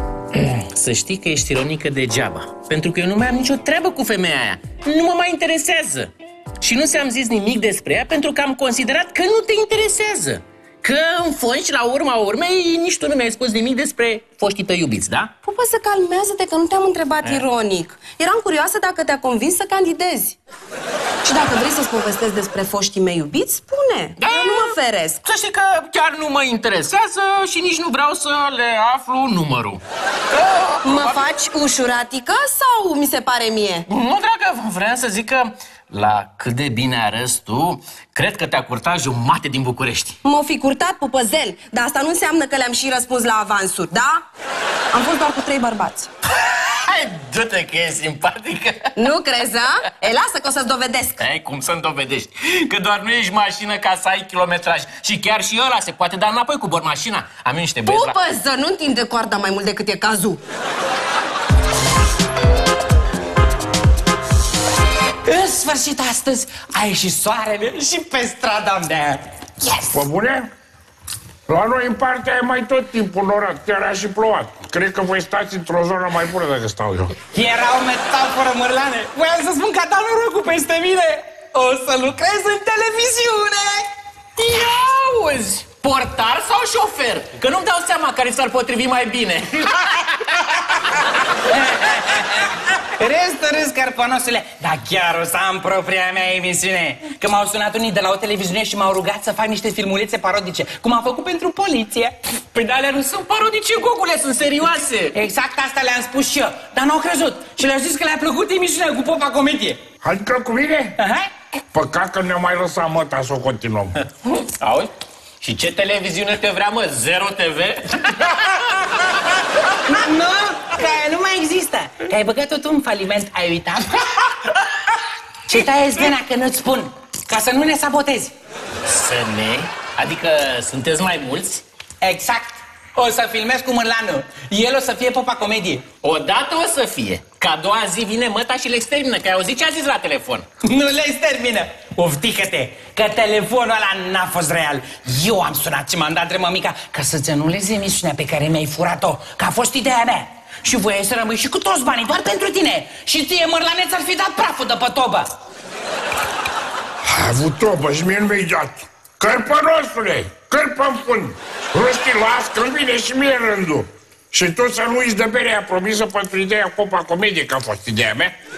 Să știi că ești ironică degeaba Pentru că eu nu mai am nicio treabă cu femeia aia. Nu mă mai interesează. Și nu ți-am zis nimic despre ea pentru că am considerat că nu te interesează Că în fond și la urma urmei nici tu nu mi-ai spus nimic despre foștii tăi iubiți, da? Pupă, să calmează-te că nu te-am întrebat Eh. ironic Eram curioasă dacă te-a convins să candidezi Și dacă vrei să-ți povestesc despre foștii mei iubiți, spune Da. Eu nu mă feresc Să știi că chiar nu mă interesează și nici nu vreau să le aflu numărul Mă faci ușuratică sau mi se pare mie? Nu, dragă, vreau să zic că la cât de bine arăți tu, cred că te-a curtat jumate din București. M-o fi curtat pupăzel, dar asta nu înseamnă că le-am și răspuns la avansuri, da? Am fost doar cu trei bărbați Hai, du-te că e simpatică. Nu crezi, a? E, lasă că o să-ți dovedesc Ai, cum să-mi dovedești? Că doar nu ești mașină ca să ai kilometraj. Și chiar și ăla se poate da înapoi cu bor mașina. Am eu niște băieți la... Pupă, să nu întinde coarda mai mult decât e cazul În sfârșit astăzi a ieșit soarele și pe strada mea. Yes! Pe bune? La noi în partea e mai tot timpul norat, chiar a și plouat. Cred că voi stați într-o zonă mai bună decât stau eu. Era o metaforă, Mărlane. Voiam să spun că a dat norocul peste mine. O să lucrez în televiziune. Ia auzi! Portar sau șofer? Că nu-mi dau seama care s-ar potrivi mai bine. Râs, râs, carponosule. Dar chiar o să am propria mea emisiune. Că m-au sunat unii de la o televiziune și m-au rugat să fac niște filmulețe parodice, cum am făcut pentru poliție. Păi de alea nu sunt parodice, Gogule, sunt serioase. Exact asta le-am spus și eu, dar n-au crezut. Și le-au zis că le-a plăcut emisiunea cu Popa Comedie. Adică cu mine? Aha. Păcat că ne-a mai lăsat măta să o continuăm. Auzi? Și ce televiziune te vrea, mă? Zero TV? Nu, că aia nu mai există. Că ai băgat tot un faliment, ai uitat? Ce taie vena că nu-ți spun, ca să nu ne sabotezi. Să ne? Adică sunteți mai mulți? Exact. O să filmez cu Mărlanu. El o să fie popa comedie. Odată o să fie. Că a doua zi vine măta și le extermină, că ai auzit ce a zis la telefon. Nu le termină. Oftică-te, că telefonul ăla n-a fost real. Eu am sunat și m-am dat de mămica ca să-ți anulezi emisiunea pe care mi-ai furat-o, că a fost ideea mea. Și voiai să rămâi și cu toți banii, doar pentru tine. Și ție, Mărlaneț, ar fi dat praful de pe tobă. A avut tobă și mie nu mi-ai dat. Cărpănosule, cărpă în fund. Rusti, las că vine și mie rândul. Și tu să nu uiți de berea promisă pentru ideea Copa Comedie, că a fost ideea mea.